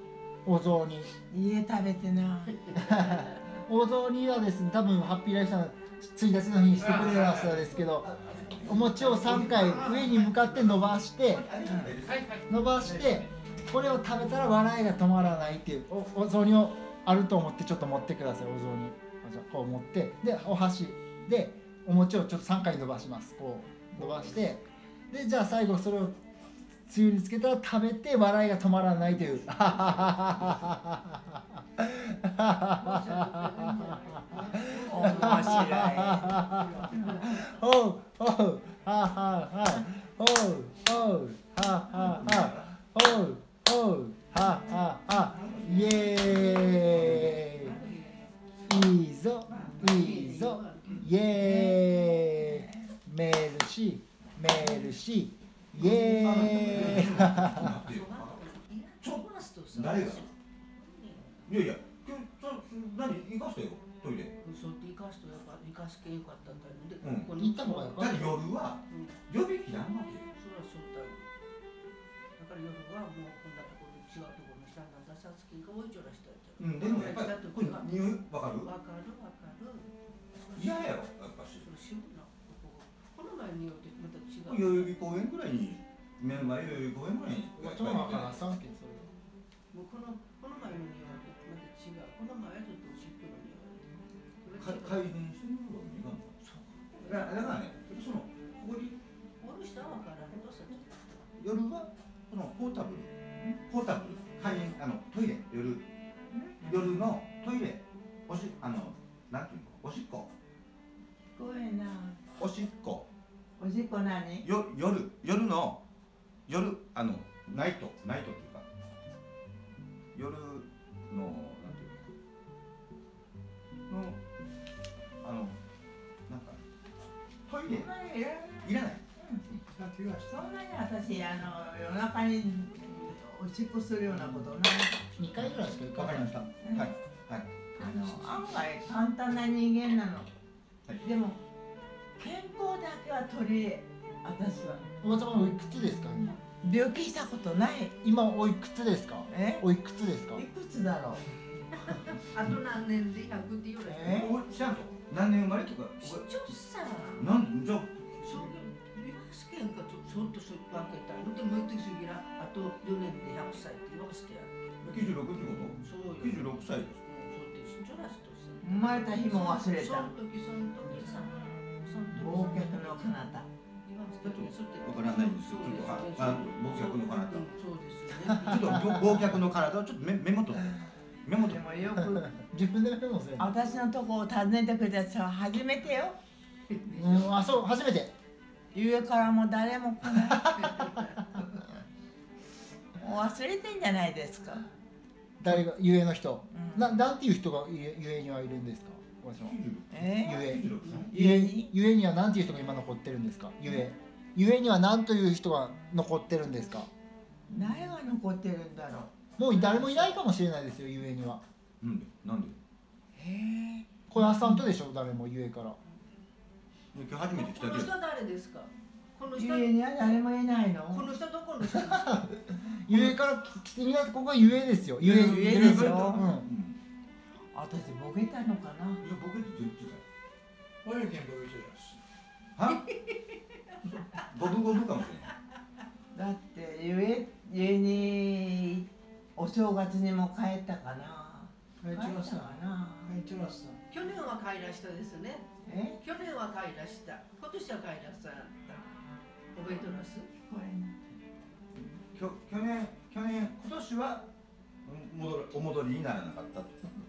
お雑煮家食べてないお雑煮はですね多分ハッピーライフさん1日の日にしてくれた人ですけどお餅を3回上に向かって伸ばしてはいはい伸ばしてこれを食べたら笑いが止まらないっていうおお雑煮をあると思ってちょっと持ってくださいお雑煮あじゃあこう持ってでお箸でお餅をちょっと3回伸ばしますこう伸ばしてでじゃあ最後それをつゆにつけたら食べて笑いが止まらないという面白おうおうはあはあはあおうおうはあはあはあおうおうはあはあはあイエーイいいぞいいぞイエーイメールしメールしイエーイちょっと誰がいやいや今日ちょ何行かせたよトイレそうって生かしてよかった生かしてよかったんだよで、うんここ行った方がよかっだって夜はうん予備機なんわけよそれはそうだよだから夜はもうこんなところ違うところにしたんだ出さつきが多いじゃらしたやつうんでもやっぱりだってこれ匂いわかるわかるわかる嫌やろやっぱしそれ渋いなこここの前によってまた違代う々木公園ぐらいにメンバー代々木公園ぐらいにた今日は話さんけんそれもうこのこの前の匂いとまた違うこの前はちょっとおしっこの匂いか改善してみるわけにいかんのそうだからだからねそのここにおる人はわからんどうしたちょっと夜はこのポータブルポータブル会員あのトイレ夜夜のトイレおしあのなんていうのおしっこいすごいなおしっこおしっこ何よ夜夜の夜あのナイトナイトっていうか夜のなんていうののあのなんかトイレそんなにいらないいらないなんて言わしそんなに私あの夜中におしっこするようなことない2回ぐらいしか行かわかないりましたはいはいあの案外簡単な人間なの、いでも健康だけは取り入れ私はおばちゃまおいくつですか今病気したことない今おいくつですかえおいくつですかいくつだろうあと何年で100って言うらえお知らんと何年生まれとか市長さんなんじゃあそういうリラックス券がちょちょっとそっと開けたいのでもう一過ぎらあと4年で100歳って言わせてやる96ってことそうよ九十六歳です。そうですちょらしとさ生まれた日も忘れそのた時その時さその時忘却の彼方今の時そうってわからないんですけどそうですああ忘却の彼方そうですよちょっとね忘却の体をちょっとメメモとメモとでもよく自分でメモする私のとこを訪ねてくれた人は初めてようん、あそう初めて上からも誰も来ないもう忘れてんじゃないですか誰が遊泳の人、うんななんていう人が遊遊泳にはいるんですかおばちゃんはえ遊ー、泳96歳遊遊泳泳に遊泳にはなんていう人が今残ってるんですか遊泳遊泳には何という人が残ってるんですか誰が残ってるんだろうもう誰もいないかもしれないですよ遊泳にはなんでなんでへえ小林さんとでしょ誰も遊泳から今日初めて来こたのけど人誰ですかこの人家には誰もいないのこの人どこの人ですか遊泳から来てみなさいここが遊泳ですよ遊泳遊泳でしょうんうん私ボケたのかないや僕って言ってたよおゆきんぼゆきです。は五分五分かもしれないだって家家にお正月にも帰ったかなはい、帰行きまっしたた。かは、ない行きました。去年は帰らしたですねえ去年は帰らした今年は帰らさった覚えてますこれきょ去年去年今年はうん戻るお戻りにならなかったと